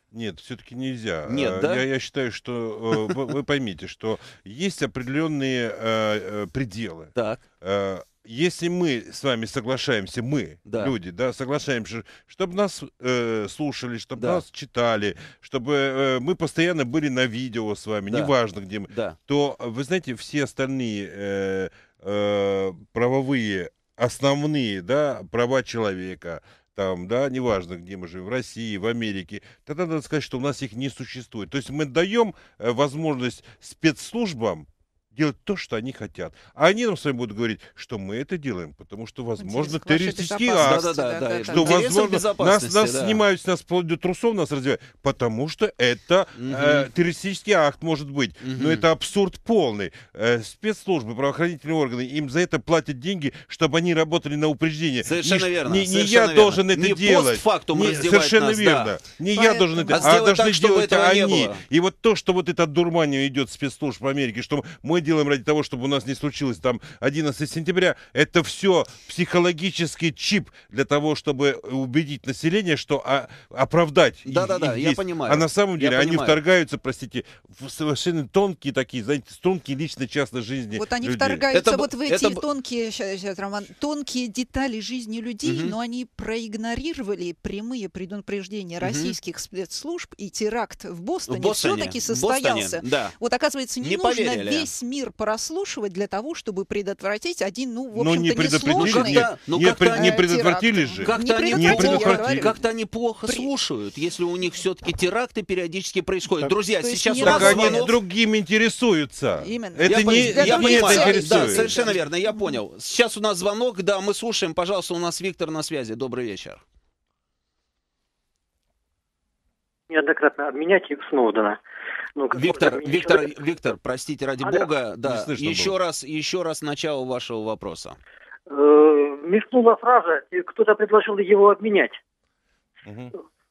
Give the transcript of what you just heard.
Нет, все-таки нельзя. Нет, а, да? Я, я считаю, что э, вы, поймите, что есть определенные э, э, пределы. Так. Если мы с вами соглашаемся, мы, да. люди, да, соглашаемся, чтобы нас э, слушали, чтобы да. нас читали, чтобы э, мы постоянно были на видео с вами, да. неважно где мы, да. то, вы знаете, все остальные э, э, правовые основные, да, права человека, там, да, неважно, где мы живем, в России, в Америке, тогда надо сказать, что у нас их не существует. То есть мы даем э, возможность спецслужбам делать то, что они хотят. А они нам с вами будут говорить, что мы это делаем, потому что, возможно, террористический акт. Да, да, да, что, возможно, нас, нас да. снимают, нас вплоть до трусов нас развивают, потому что это угу. э, террористический акт может быть. Угу. Но это абсурд полный. Э, спецслужбы, правоохранительные органы, им за это платят деньги, чтобы они работали на упреждение. Совершенно не, верно. Не, не я верно. должен это не делать. Не, совершенно нас, верно. Да. Не Поэтому... я должен это, а, а должны так, делать они. И вот то, что вот это дурмание идет спецслужб в Америке, что мы делаем ради того, чтобы у нас не случилось там 11 сентября, это все психологический чип для того, чтобы убедить население, что а, оправдать да, их, да, да, я понимаю. А на самом деле я они понимаю. вторгаются, простите, в совершенно тонкие такие, знаете, струнки личной частной жизни Вот они людей. вторгаются это, вот в эти это... тонкие, сейчас, сейчас, Роман, тонкие детали жизни людей, угу. но они проигнорировали прямые предупреждения угу. российских спецслужб, и теракт в Бостоне, Бостоне. все-таки состоялся. Бостоне, да. Вот оказывается, не, не нужно поверили. весь мир прослушивать для того, чтобы предотвратить один, ну, в общем-то, не предупредили, не, ну, не, как не предотвратили же. Как-то они, не предотвратили. Как-то они плохо При... слушают, если у них все-таки теракты периодически происходят. Так, Друзья, сейчас у нас... Так они другим интересуются. Именно. Это я не, я, я не это интересует. Да, совершенно верно, я понял. Сейчас у нас звонок, да, мы слушаем. Пожалуйста, у нас Виктор на связи. Добрый вечер. Неоднократно обменять Сноудена. Ну, Виктор, Виктор, человек... Виктор, простите ради а, бога, да, да. еще было. раз, еще раз начало вашего вопроса. Э, мелькнула фраза, кто-то предложил его обменять. Угу.